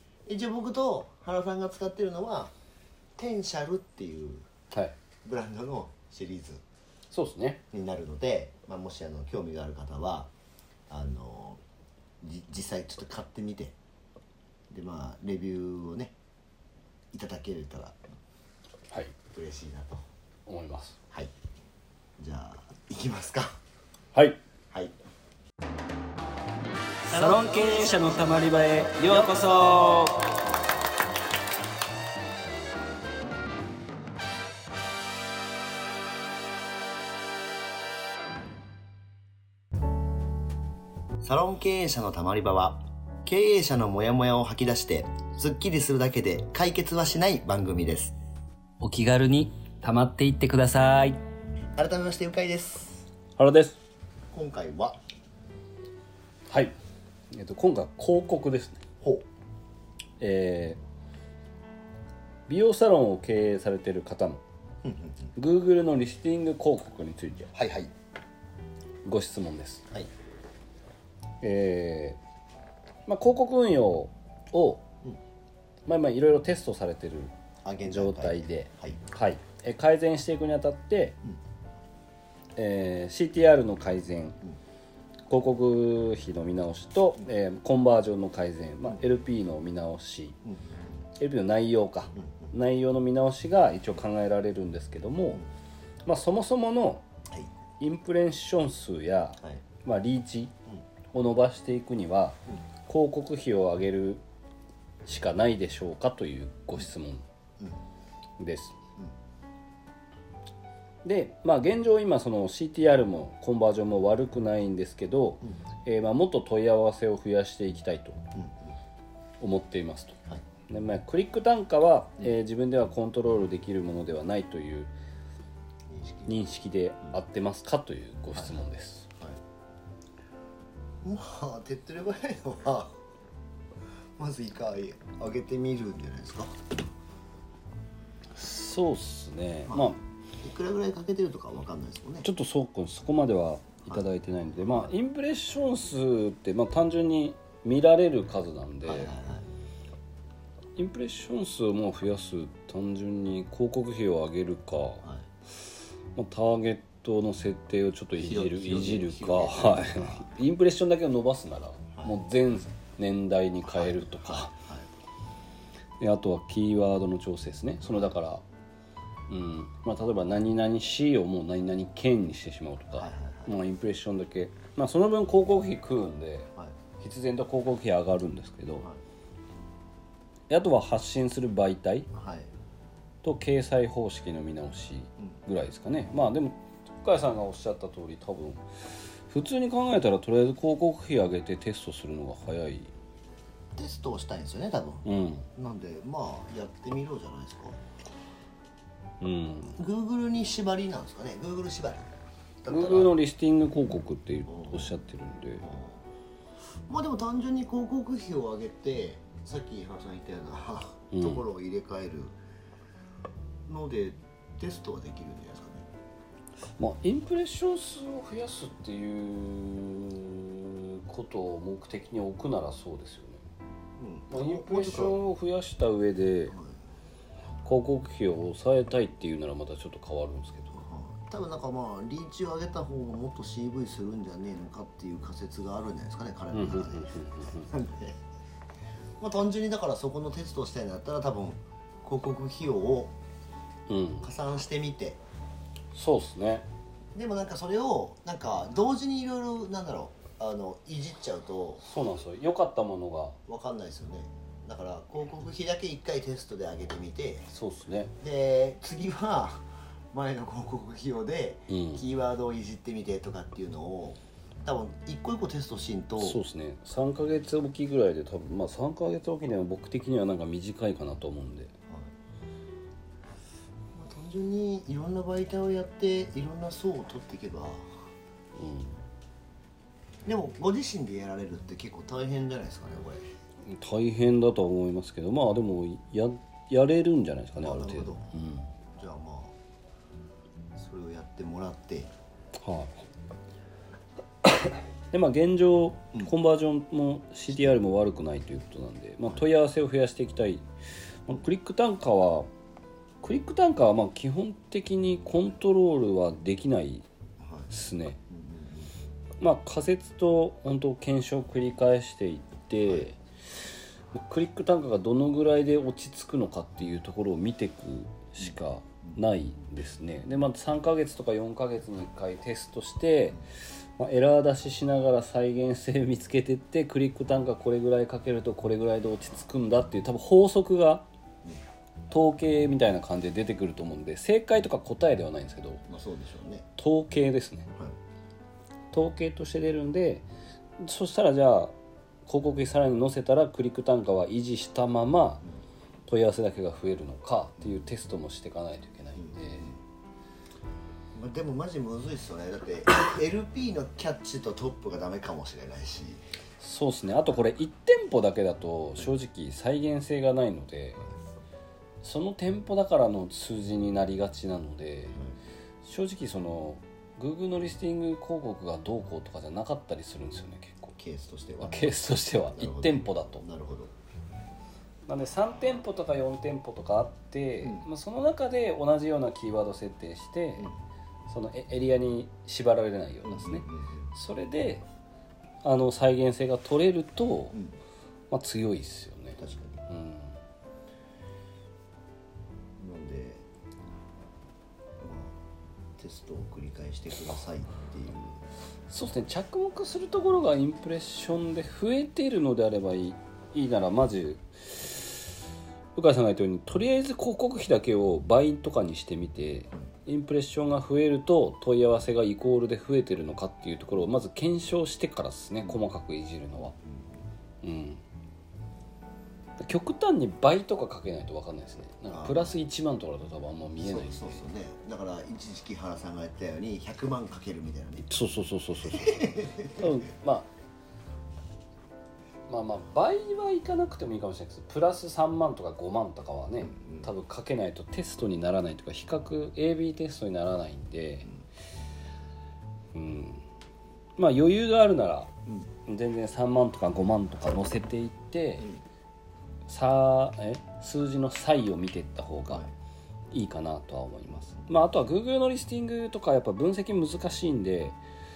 一応僕と原さんが使ってるのはテンシャルっていうはいブランドのシリーズそうですねになるので、まあ、もしあの興味がある方はあのじ実際ちょっと買ってみてでまあレビューをねいただけれたらはい嬉しいなと思いますはいじゃあ行きますかはいはいサロン経営者のたまり場へようこそサロン経営者のたまり場は経営者のモヤモヤを吐き出してすっきりするだけで解決はしない番組ですお気軽にたまっていってください改めましてうかいです原です今回ははい、えっと、今回は広告ですねほえー美容サロンを経営されている方のううんうんうん Google のリスティング広告についてはいはいご質問ですはいえーまあ、広告運用を、まあ、今いろいろテストされてるあ現状態で、はいはいえー改善していくにあたって、えー CTR の改善、広告費の見直しと、えーコンバージョンの改善、まあ、LP の見直し、うん LP の内容か、内容の見直しが一応考えられるんですけども、まあ、そもそものはいインプレッション数や、はいまあ、リーチを伸ばしていくには、広告費を上げるしかないでしょうかというご質問です。で、まあ、現状今その CTR もコンバージョンも悪くないんですけど、えーまあもっと問い合わせを増やしていきたいと思っていますと。はいでまあ、クリック単価は、えー自分ではコントロールできるものではないという認識認識で合ってますかというご質問です。はいまあ手っ取り早いのはまず一回上げてみるんじゃないですかそうっすね、まあいくらぐらいかけてるとかわかんないですもんねちょっとそうこそこまではいただいてないので、まあ、インプレッション数って、まあ、単純に見られる数なんで、はいはいはいインプレッション数をもう増やす単純に広告費を上げるか、はいまあ、ターゲットの設定をちょっといじる広げいじるか、広はいインプレッションだけを伸ばすなら、もう全年代に変えるとか、はいであとはキーワードの調整ですねそのだから、うんまあ、例えば「何々 C」をもう「何々県」にしてしまうとか、はいはいまあ、インプレッションだけ、まあ、その分広告費食うんではい必然と広告費上がるんですけど、はであとは発信する媒体いはいと掲載方式の見直しぐらいですかね、まあでも深谷さんがおっしゃった通り多分普通に考えたらとりあえず広告費上げてテストするのが早い、テストをしたいんですよね多分うんなんでまあやってみろじゃないですかうん、 Google に縛りなんですかね Google 縛りだったら Google のリスティング広告っておっしゃってるんで。まあでも単純に広告費を上げてさっき原さん言ったようなところを入れ替えるのでテストはできるんじゃないですかねまあ、インプレッション数を増やすっていうことを目的に置くならそうですよね、まあ、インプレッションを増やした上で広告費を抑えたいっていうならまたちょっと変わるんですけど多分なんかまあリーチを上げた方がもっと CV するんじゃねえのかっていう仮説があるんじゃないですかね彼の中でなんでまあ単純にだからそこのテストをしたいんだったら多分広告費用をうん加算してみてそうですねでもなんかそれをなんか同時にいろいろなんだろうあのいじっちゃうとそうなんですよ良かったものがわかんないですよねだから広告費だけ1回テストで上げてみてそうですねで次は前の広告費用でうんキーワードをいじってみてとかっていうのを多分一個一個テストしんとそうですね3ヶ月おきぐらいで多分まあ3ヶ月おきでは僕的にはなんか短いかなと思うんでまあ単純にいろんな媒体をやっていろんな層を取っていけばでもご自身でやられるって結構大変じゃないですかねこれ大変だとは思いますけどまあでもやっやれるんじゃないですかねああるなる程ほ度ど、じゃあまあそれをやってもらってうんはいでまあ現状コンバージョンも CTR も悪くないということなんで、まあ、問い合わせを増やしていきたい、まあ、クリック単価はクリック単価はまあ基本的にコントロールはできないはいですね、うんうんまあ、仮説と本当検証を繰り返していって、クリック単価がどのぐらいで落ち着くのかっていうところを見ていくしかないですね。でまあ3ヶ月とか4ヶ月に1回テストして、まあ、エラー出ししながら再現性見つけてってクリック単価これぐらいかけるとこれぐらいで落ち着くんだっていう多分法則が統計みたいな感じで出てくると思うんで正解とか答えではないんですけどうんまあそうでしょうね統計ですね。はい統計として出るんでそしたらじゃあ広告費さらに載せたらクリック単価は維持したまま問い合わせだけが増えるのかっていうテストもしていかないといけないんで、まあでもマジむずいっすよねだって LP のキャッチとトップがダメかもしれないしそうですねあとこれ1店舗だけだと正直再現性がないのでその店舗だからの数字になりがちなので正直その Google のリスティング広告がどうこうとかじゃなかったりするんですよね結構ケースとしてはケースとしてはなるほど1店舗だと。なるほどなので3店舗とか4店舗とかあって、うんまあ、その中で同じようなキーワード設定して、そのエエリアに縛られないようなんですね、うんうんそれであの再現性が取れると、うんまあ、強いですよね、確かにうん、なんで、まあ、テストを繰り返してくださいっていうそうですね着目するところがインプレッションで増えているのであればいいいいならまず鵜飼さんが言ったようにとりあえず広告費だけを倍とかにしてみてインプレッションが増えると問い合わせがイコールで増えてるのかっていうところをまず検証してからですね細かくいじるのはうん極端に倍とかかけないと分かんないですねなんかプラス1万とかだと多分あんま見えないですそうねそうそうねだから一時期原さんが言ったように100万かけるみたいなねそうそうそうそうそうそう 多分まあまあまあ倍はいかなくてもいいかもしれないですプラス3万とか5万とかはね、うんうん多分かけないとテストにならないというか比較 AB テストにならないんで、うんまあ余裕があるならうん全然3万とか5万とか載せていって、さあえ数字の差異を見ていった方が、はいいいかなとは思います、まあ、あとは Google のリスティングとかやっぱ分析難しいんで